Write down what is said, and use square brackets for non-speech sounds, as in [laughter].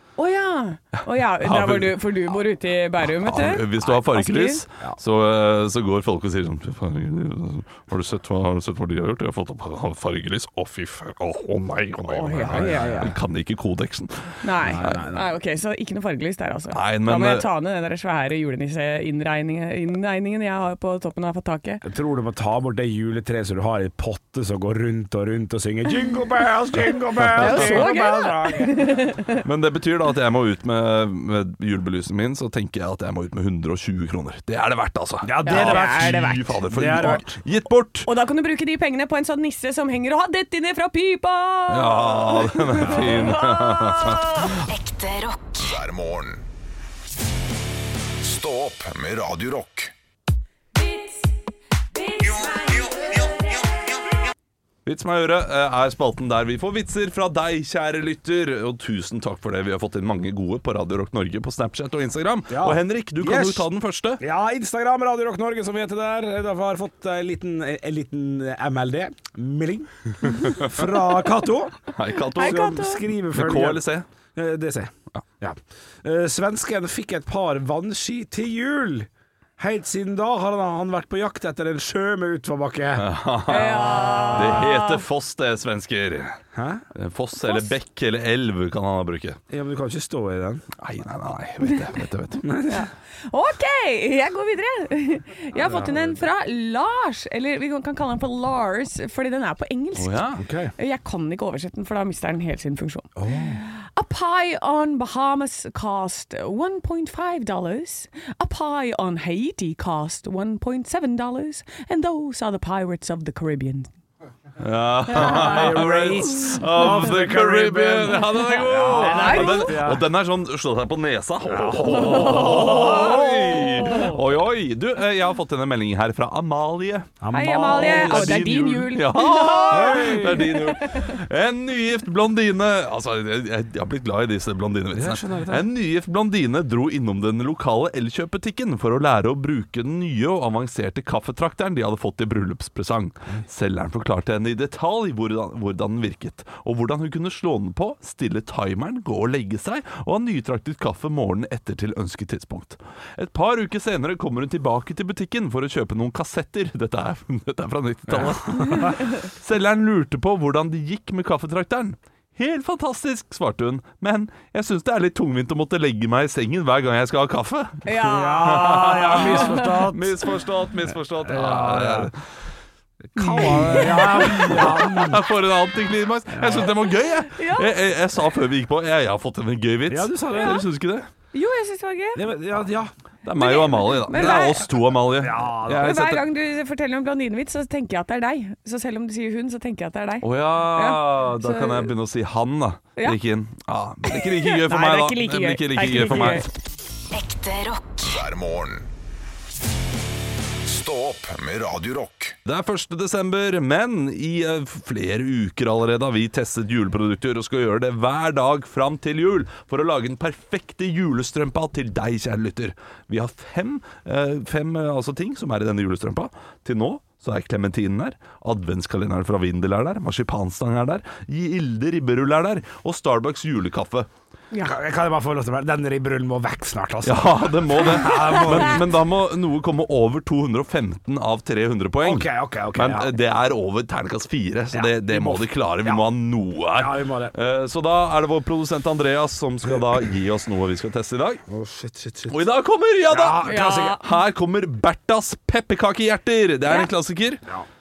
ja. Å ja. Der hvor du, for du bor ute i Bærum, Ja, vet du. hvis du har fargelys, Asker. så, eh, så går folk og sier sånn "Fy faen, Har du sett hva, har du sett hva de har gjort? De har fått opp har fargelys. Å, fy faen. Å å nei, å nei. Å, nei, ja, ja, ja. De kan ikke kodeksen. Nei. Nei, ok, Så ikke noe fargelys der, altså. Nei, da men, må eh, jeg ta ned den der svære julenisseinnregningen innregningen jeg har på toppen av taket. Jeg tror du må ta bort det juletreet som du har i en potte som går rundt og rundt og synger Jingle bells, [laughs] jingle bells, Det er jo så jingle gøy, bells Men det betyr da at jeg må ut med, med julebelysningen min, så tenker jeg at jeg må ut med 120 kroner. Det er det verdt, altså. Ja, det er det verdt. Fy fader, for Det er det gitt, gitt bort! Og da kan du bruke de pengene på en sånn nisse som henger og har dette inni fra pipa! Ja, [laughs] den er fin. Ekte rock. hver morgen. Stå opp med Radio Rock. Vits meg i øret eh, er spalten der vi får vitser fra deg, kjære lytter. Og tusen takk for det. Vi har fått inn mange gode på Radio Rock Norge på Snapchat og Instagram. Ja. Og Henrik, du kan Yes. jo ta den første. Ja, Instagram, Radio Rock Norge som vi heter der. Derfor har jeg fått en liten, en liten eh, MLD, melding, fra Cato. Hei, Cato. Hei, Cato. Som skriver Med K følgende- eller C? Eh, Det ser jeg. Ja. Eh, svensken fikk et par vannski til jul. Helt siden da har han, han vært på jakt etter en sjø med utforbakke. Det Ah. heter foss, det, svensker. Eh, Hæ? Foss eller bekk eller elv kan han bruke. Ja, men du kan ikke stå i den. Nei, nei, nei. Vet det, vet det. Vet det. OK, jeg går videre. Jeg har fått inn en fra Lars, eller vi kan kalle den for Lars, fordi den er på engelsk. Å, ja. Jeg kan ikke oversette den, for da mister den helt sin funksjon. A pie on Bahamas cost 1.5 dollars. A pie on Haiti cost 1.7 dollars. And those are the pirates of the Caribbean. Pirates Of the Caribbean! Ja, den er god! Ja, den er og, den, god. og den er sånn slå deg på nesa. Oi, oi! oi. Du, eh, jeg har fått inn en melding her fra Amalie. Hei, Amalie. Å, det er din jul. Ja, det er din jul. En nygift blondine Altså, jeg, jeg, jeg har blitt glad i disse Ja, jeg skjønner blondinevitsene. det. En nygift blondine dro innom den lokale elkjøpbutikken for å lære å bruke den nye og avanserte kaffetrakteren de hadde fått i bryllupspresang. Selgeren forklarte henne i detalj hvordan, hvordan den virket, og hvordan hun kunne slå den på, stille timeren, gå og legge seg, og ha nytraktet kaffe morgenen etter til ønsket tidspunkt. Et par uker senere kommer hun tilbake til butikken for å kjøpe noen kassetter. Dette er, [laughs] dette er fra 90-tallet. Selgeren lurte på hvordan det gikk med kaffetrakteren. Helt fantastisk, svarte hun, men jeg syns det er litt tungvint å måtte legge meg i sengen hver gang jeg skal ha kaffe. Ah, Ja, ja, [laughs] misforstått. Ah, Misforstått, misforstått. Ja, ja. Ja, Ja, ja, ja. [laughs] Jeg får en antiklimaks. Jeg syns den var gøy, jeg. Ja. Jeg, jeg. jeg sa før vi gikk på jeg, jeg har fått en gøy vits. Ja, du sa det. Dere syns ikke det? Jo, jeg syns det var gøy. Ja, men- ja, ja. Det er meg og Amalie, da. men det hver- er oss to, Amalie. Ja, da. Men Jeg hver setter- gang du forteller om blondinevits, så tenker jeg at det er deg. Så selv om du sier hun, så tenker jeg at det er deg. Å ja, Ja, da så- kan jeg begynne å si han, da. Ja. Ikke inn. Ja, men det er ikke like gøy for Nei, meg, det da. er ikke like blir gøy. Det er ikke like ikke gøy like for meg. Ekte rock. hver morgen. Stå opp med Radio Rock. Det er 1. desember, men i eh, flere uker allerede har vi testet juleprodukter og skal gjøre det hver dag fram til jul for å lage den perfekte julestrømpa til deg, kjære lytter. Vi har fem, eh, fem eh, altså ting som er i denne julestrømpa. Til nå så er klementinen der, adventskalenderen fra Vindel er der, marsipanstang er der, Gilde ribberull er der, og Starbucks julekaffe. Kan kan jeg bare få lov til å være Den ribrullen må vekk snart, altså. [laughs] Ja, det må [laughs] det. Men, men da må noe komme over 215 av 300 poeng. Ok, ok, ok, men ja. eh, det er over terningkast fire, så Ja, det, det vi må må- de klare. Vi ja. må ha noe her. Ja, vi må det. Eh, Så da er det vår produsent Andreas som skal da gi oss noe vi skal teste i dag. Å, shit, shit, shit. Og i dag kommer, ja da! Ja, klassiker. Her kommer Berthas pepperkakehjerter. Det er en klassiker.